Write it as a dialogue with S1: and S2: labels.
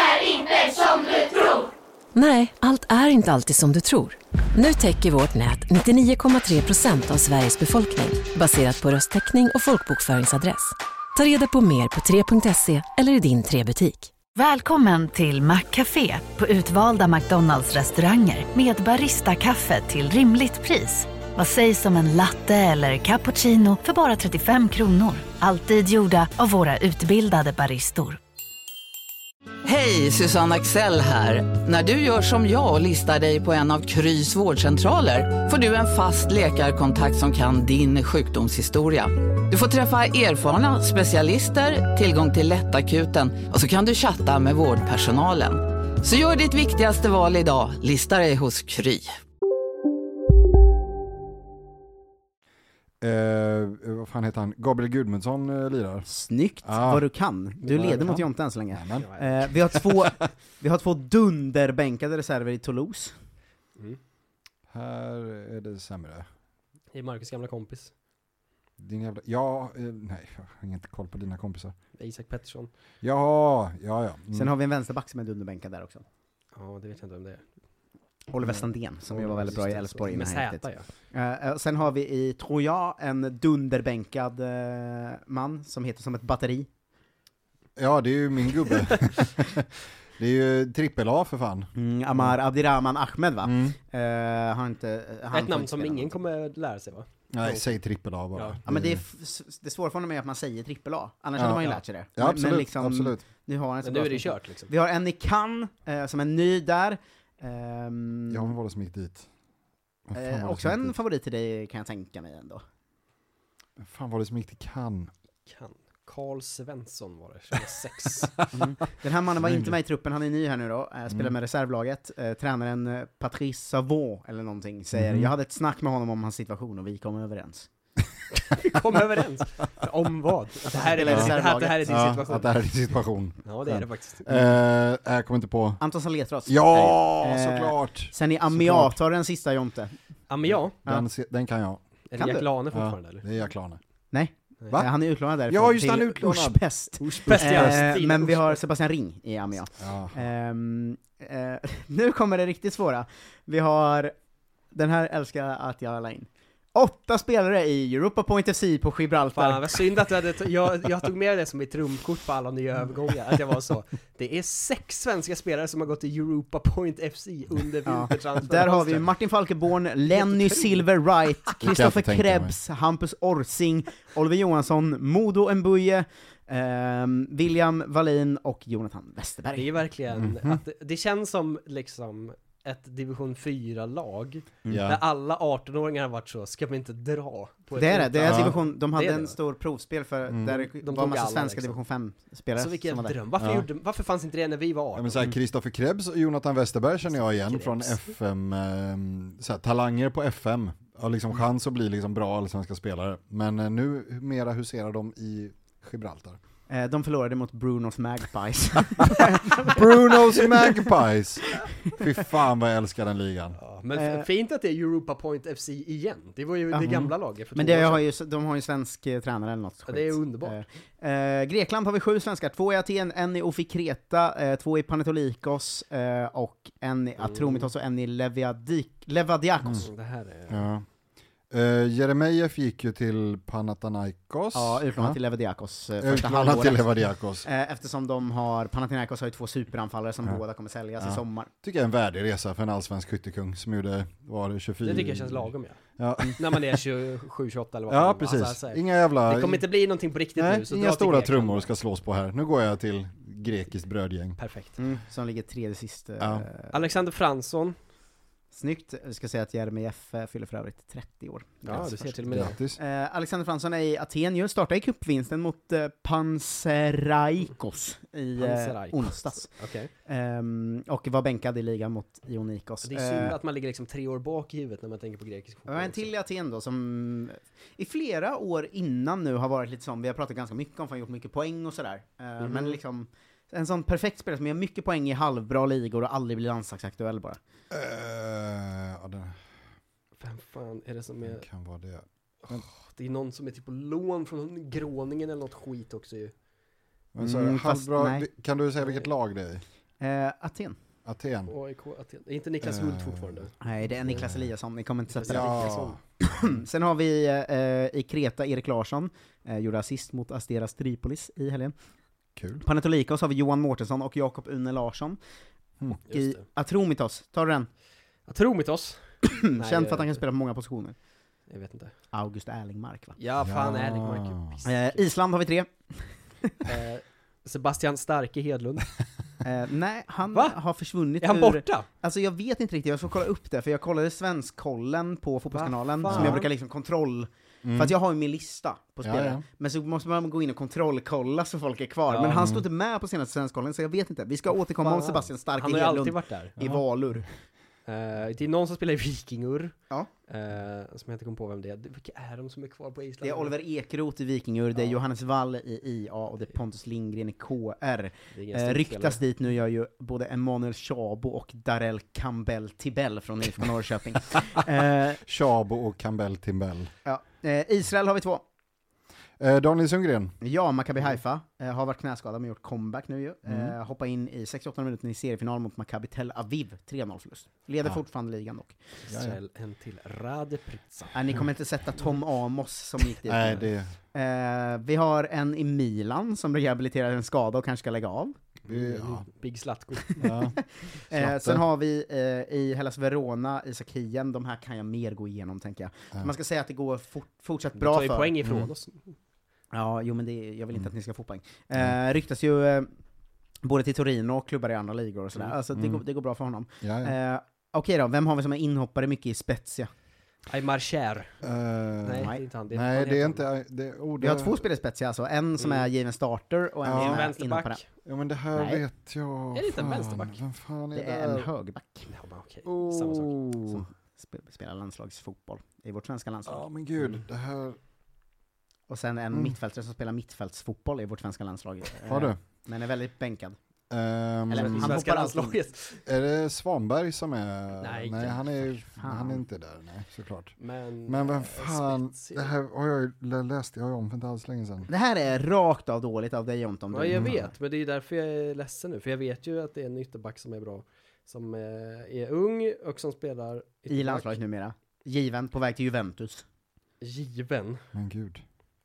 S1: Nej, allt är inte alltid som du tror. Nu täcker vårt nät 99,3 procent av Sveriges befolkning baserat på röstteckning och folkbokföringsadress. Ta reda på mer på 3.se eller i din 3-butik.
S2: Välkommen till Maccafé på utvalda McDonalds restauranger med Baristakaffe till rimligt pris. Vad sägs om en latte eller cappuccino för bara 35 kronor? Alltid gjorda av våra utbildade baristor.
S3: Hej, Susanne Axel här. När du gör som jag och listar dig på en av Krys vårdcentraler får du en fast läkarkontakt som kan din sjukdomshistoria. Du får träffa erfarna specialister, tillgång till lättakuten och så kan du chatta med vårdpersonalen. Så gör ditt viktigaste val idag, listar dig hos Kry.
S4: Eh, vad fan heter han? Gabriel Gudmundsson eh, lirar.
S5: Snyggt,
S4: Ah.
S5: vad du kan. Du
S4: Vad
S5: leder
S4: jag
S5: mot
S4: kan.
S5: Jonte än så länge.
S4: Jajamän.
S5: Eh, vi, har två, vi har två dunderbänkade reserver i Toulouse.
S4: Här är det sämre.
S6: Mm. Det är Marcus gamla kompis.
S4: Din jävla... Ja, eh, nej, jag har inte koll på dina kompisar.
S6: Isak Pettersson.
S4: Ja, ja, Mm. ja.
S5: Sen har vi en vänsterback som är dunderbänkad där också.
S6: Ja, det vet jag inte om det är.
S5: Oliver Sandén, som ju var väldigt bra i
S6: Just det,
S5: Elfsborg
S6: Med
S5: innan han gick
S6: Z
S5: dit.
S6: ja.
S5: Eh, eh, Sen har vi i, tror jag, en dunderbänkad eh, man som heter som ett batteri.
S4: Ja, det är ju min gubbe. det är ju trippel-A för fan.
S5: Mm, Amar Abdirahman Ahmed va?
S4: Mm.
S5: Eh, har inte, han får
S6: Ett namn
S5: inte
S6: som
S5: spela
S6: ingen
S5: något.
S6: kommer lära sig va?
S4: Nej,
S6: Jo.
S4: säg trippel-A bara. Mm.
S6: Ja.
S5: Ja men det, är f- s- det svåra för honom är att man säger trippel A, annars
S4: Ja.
S5: hade man ju
S6: Ja.
S5: lärt sig det.
S4: Ja, absolut,
S5: liksom-
S4: absolut.
S5: Nu har han ett så
S6: Men nu
S5: bra
S6: är det ju
S5: spel.
S6: kört liksom.
S5: Vi har en i Cannes, eh, som är ny där. Ehm,
S4: Ja, vem var det som gick dit? Vem fan var
S5: eh,
S4: det
S5: också
S4: som gick
S5: en
S4: dit?
S5: favorit till dig kan jag tänka mig ändå.
S4: Vem fan var det som gick till Cannes?
S6: Kan. Carl Svensson var det, 26.
S5: Den här mannen var inte med i truppen, han är ny här nu då, eh,
S4: Mm.
S5: spelar med reservlaget. Eh, Tränaren eh, Patrice Savon, eller någonting, säger
S4: Mm.
S5: jag hade ett snack med honom om hans situation och vi kom överens.
S6: Kom överens! Om vad? Det här är,
S5: Spelar i
S6: det här, det här är
S5: reservlaget.
S6: din
S4: ja,
S6: situation.
S4: Att det här är din situation.
S6: Ja, det är det faktiskt.
S5: Mm.
S4: Eh, jag kommer inte på.
S5: Anton Saletros.
S4: Ja,
S5: Eh,
S4: såklart!
S5: Sen i Amiat
S4: Såklart.
S5: tar den sista Jonte.
S6: Ja, men jag,
S4: Den, se- den kan jag.
S6: är
S5: Kan
S6: det Jack
S5: du?
S6: Lane
S4: Ja,
S6: fortfarande eller?
S4: det är Jack Lane.
S5: Nej,
S4: Va?
S5: eh, han är utlånad därifrån
S4: Ja, just
S5: till
S4: han är utlånad.
S5: Urspest.
S6: Ospest ja,
S5: Eh,
S6: Stina
S5: men vi har
S6: Ospest.
S5: Sebastian Ring i Amiat.
S4: Ja.
S5: Ehm, eh, nu kommer det riktigt svåra. Vi har, den här älskar jag att jag la in. åtta spelare i Europa Point FC på Gibraltar.
S6: Fan vad synd att du hade, t- jag, jag tog med det som mitt trumkort på alla nya övergångar, att jag var så. Det är sex svenska spelare som har gått till Europa Point FC under
S5: Ja.
S6: vintertransfer.
S5: Där har vi Martin Falkeborn, Lenny Silver Wright, Kristoffer
S4: tänka mig.
S5: Krebs, Hampus Orsing, Oliver Johansson, Modo Mbuye, ehm, William Wallin och Jonathan
S6: Det är
S5: Westerberg.
S6: ju verkligen,
S4: Mhm.
S6: att det, det känns som liksom ett division 4-lag, där
S4: Ja.
S6: alla 18-åringar har varit så, ska vi inte dra? På ett
S5: Det är det, det är
S4: Ja.
S5: division, de hade
S6: Det är det.
S5: en stor provspel för,
S4: Mm.
S5: där det
S6: De
S5: var
S6: tog
S5: massa
S6: alla,
S5: svenska
S6: liksom.
S5: division 5-spelare
S6: Så vilken
S5: som var där.
S6: dröm, varför,
S4: Ja.
S6: gjorde, varför fanns inte det när vi var 18?
S4: Ja, men så här, Christopher Krebs och Jonathan Westerberg känner jag igen
S6: Mm. Krebs.
S4: från FM, eh, så här, talanger på FM. Har liksom
S6: Mm.
S4: chans att bli liksom bra allsvenska spelare. Men eh, nu mera huserar de i Gibraltar.
S5: Eh, De förlorade mot Brunos Magpies.
S4: Brunos Magpies! Fy fan vad jag älskar den ligan.
S6: Ja, men f-
S5: Eh.
S6: fint att det är Europa Point FC igen, det var ju det
S5: Mhm.
S6: gamla laget för
S5: Men
S6: två
S5: det
S6: år
S5: har
S6: sedan.
S5: ju, de har ju en svensk eh, tränare eller något
S6: Ja, det är
S5: skit.
S6: underbart.
S5: Eh, eh, Grekland har vi sju svenskar, två i Aten, en i Ofi Kreta, eh, två i Panetolikos eh, och en i Atromitos och en i Leviadik, Levadiakos.
S6: Mm, Det här är...
S4: Ja. Eh, Jeremejeff gick ju till Panathinaikos.
S5: Ja, utlånat till Levadiakos eh, första
S4: Utlånad
S5: halvåret.
S4: till Levadiakos.
S5: Eh, Eftersom de har, Panathinaikos har ju två superanfallare som
S4: Ja.
S5: båda kommer säljas i
S4: Ja.
S5: sommar.
S4: Tycker jag är en värdig resa för en allsvensk skyttekung som gjorde, var det 24?
S6: Det tycker jag känns lagom ja. Mm.
S4: Ja,
S6: När man är 27, 28 eller vad fan
S4: ja
S6: man-
S4: precis.
S6: alltså, så här.
S4: Inga jävla...
S6: Det kommer inte bli någonting på riktigt
S4: nej,
S6: nu. Så
S4: inga
S6: dra till
S4: stora
S6: Grekland.
S4: trummor ska slås på här. Nu går jag till grekiskt brödgäng.
S6: Perfekt.
S5: Som ligger tredje sist. eh,
S4: Mm. Ja.
S6: Alexander Fransson.
S5: Snyggt, vi ska säga att Jeremejeff eh, fyller för övrigt 30 år.
S6: Ja, du ser till och med det.
S4: Grattis.
S5: Eh, Alexander Fransson är i Aten ju, startade i cupvinsten mot eh, Panseraikos i eh,
S6: Panathinaikos.
S5: onsdags.
S6: Okej.
S5: Ehm, och var bänkad i ligan mot Ionikos.
S6: Det är synd
S5: Eh,
S6: att man ligger liksom tre år bak i huvudet när man tänker på grekisk
S5: det
S6: fotboll.
S5: var en till i Aten då som i flera år innan nu har varit lite som, vi har pratat ganska mycket om, för han har gjort mycket poäng och sådär. Eh,
S6: Mhm.
S5: Men liksom, en sån perfekt spelare som gör mycket poäng i halvbra ligor och aldrig blir landslagsaktuell bara.
S4: Eh, ja, den
S6: Vem fan är det som är...
S4: kan vara det.
S6: Det är någon som är typ på lån från Groningen eller något skit också ju.
S4: Men så är
S5: Mm,
S4: det
S5: fast
S4: halvbra,
S5: nej.
S4: kan du säga vilket lag det är i?
S5: Eh, Aten.
S4: Aten?
S6: AIK, Aten. Är inte Niklas
S4: Mm. Eh.
S6: Hult fortfarande?
S5: Nej, det är Niklas Eliasson, ni kommer inte sätta det.
S4: Ja,
S5: Sen har vi eh, i Kreta Erik Larsson, eh, gjorde assist mot Asteras Tripolis i helgen.
S4: kul.
S5: Panetolikos har vi Johan Mårtensson och Jakob Une Larsson.
S4: Mm.
S5: Och i
S6: Just det.
S5: Atromitos, tar du den?
S6: Atromitos? Nej,
S5: Känd för
S6: jag-
S5: att han kan spela på många positioner.
S6: Jag vet inte.
S5: August Erlingmark va?
S6: Ja, fan
S4: Ja.
S6: är det Mark? Piss.
S5: Eh, Island har vi tre.
S6: Eh, Sebastian Starke Hedlund.
S5: Eh, nej, han
S6: Va?
S5: har försvunnit
S6: Är han
S5: ur-
S6: borta?
S5: Alltså jag vet inte riktigt, jag får kolla upp det, för jag kollade Svenskkollen på Fotbollskanalen,
S6: Va fan?
S5: som jag brukar liksom kontroll...
S4: Mm.
S5: För att jag har ju min lista på
S4: Ja,
S5: spelare,
S4: ja.
S5: men så måste man gå in och kontrollkolla så folk är kvar. men han stod inte med på senaste Svenskkollen, så jag vet inte. Vi ska återkomma om
S6: mm. Fan.
S5: Sebastian Stark
S6: Han har ju alltid varit där.
S5: i Valur.
S6: Eh, det är någon som spelar i Vikingur.
S5: Ja.
S6: Eh, som jag inte kom på vem det är. Vilka är de som är kvar på Island?
S5: Det är Oliver Ekrot i Vikingur, det är Johannes Wall i IA och det är Pontus Lindgren i KR.
S6: Det är ingen
S5: Eh,
S6: stor
S5: ryktas
S6: spelare.
S5: dit nu gör ju både Emanuel Chabo och Darrell Campbell Tibell från IFK Norrköping. eh,
S4: Chabo och Campbell Timbell.
S5: ja. eh, Israel har vi två.
S4: Eh, Daniel Sundgren.
S5: Ja,
S4: Mm.
S5: Maccabi Haifa eh, har varit knäskadad men gjort comeback nu ju. Eh, hoppa in i 68 minuten i seriefinal mot Maccabi Tel Aviv, 3-0 förlust. Leder
S4: Ja.
S5: fortfarande ligan dock.
S6: Israel, en till. Rade Pritsa.
S5: Eh, ni kommer inte sätta Tom Amos som gick dit.
S4: Nej, det,
S5: eh, vi har en i Milan som rehabiliterar en skada och kanske ska lägga av.
S4: det, ja,
S6: Mm, Big Zlatko.
S4: ja.
S5: Eh,
S4: Slappe.
S5: sen har vi eh, i Hellas Verona, Isak Hien, de här kan jag mer gå igenom tänker jag.
S4: Ja.
S5: Man ska säga att det går fort, fortsatt
S6: Bra
S5: bra
S6: tar ju
S5: för... Mm.
S6: poäng ifrån oss.
S5: Ja, jo men det, jag vill inte
S4: Mm.
S5: att ni ska få poäng. Eh, ryktas ju eh, både till Torino och klubbar i andra ligor och sådär,
S6: Mm.
S5: alltså det,
S4: Mm.
S5: går, det går bra för honom.
S4: ja, ja.
S5: Eh, Okej då, vem har vi som är inhoppare mycket i Spezia?
S6: Aymar Cher.
S4: Eh,
S6: Nej, det
S5: Mm. nej.
S6: är inte han. Det är,
S4: Nej,
S6: han
S4: det är
S6: heter
S4: inte... Det, oh,
S5: Vi
S4: det,
S5: har två spelare i Spezia alltså, en som
S6: Mm.
S5: är given starter och en
S4: Ja.
S6: han.
S5: som
S6: En
S5: är inhoppare.
S6: vänsterback.
S4: Ja, men det här
S5: Nej.
S4: vet jag.
S6: Är det inte en
S4: Fan,
S6: vänsterback?
S4: Vem fan är
S5: Det
S4: det?
S5: är en högerback.
S6: Ja, men okej. Samma sak.
S4: Oh.
S5: Sp- Spelar landslagsfotboll i vårt svenska landslag.
S4: Ja, men
S5: Mm.
S4: gud. Det här...
S5: Och sen en
S4: Mm.
S5: mittfältare som spelar mittfältsfotboll i vårt svenska landslag. Eh,
S4: Har du?
S5: Men är väldigt bänkad.
S4: Ehm,
S5: Eller- Han
S6: Svenska
S5: hoppar alltid
S6: landslaget.
S4: Är det Svanberg som
S6: Nej,
S4: är... nej
S6: gud,
S4: han, är,
S5: fan.
S4: han är inte där, nej, såklart.
S6: Men,
S4: Men
S6: eh,
S4: vem fan,
S6: Spezia.
S4: det här har jag ju lä- läst, jag har ju om för inte alls länge sedan.
S5: Det här är rakt av dåligt av dig Jontom.
S6: Ja,
S4: Mm.
S6: jag vet, men det är ju därför jag är ledsen nu. För jag vet ju att det är en ytterback som är bra. Som eh, är ung och som spelar
S5: I
S6: ytterback.
S5: landslaget numera. Given, på väg till Juventus.
S6: Given.
S4: Men gud.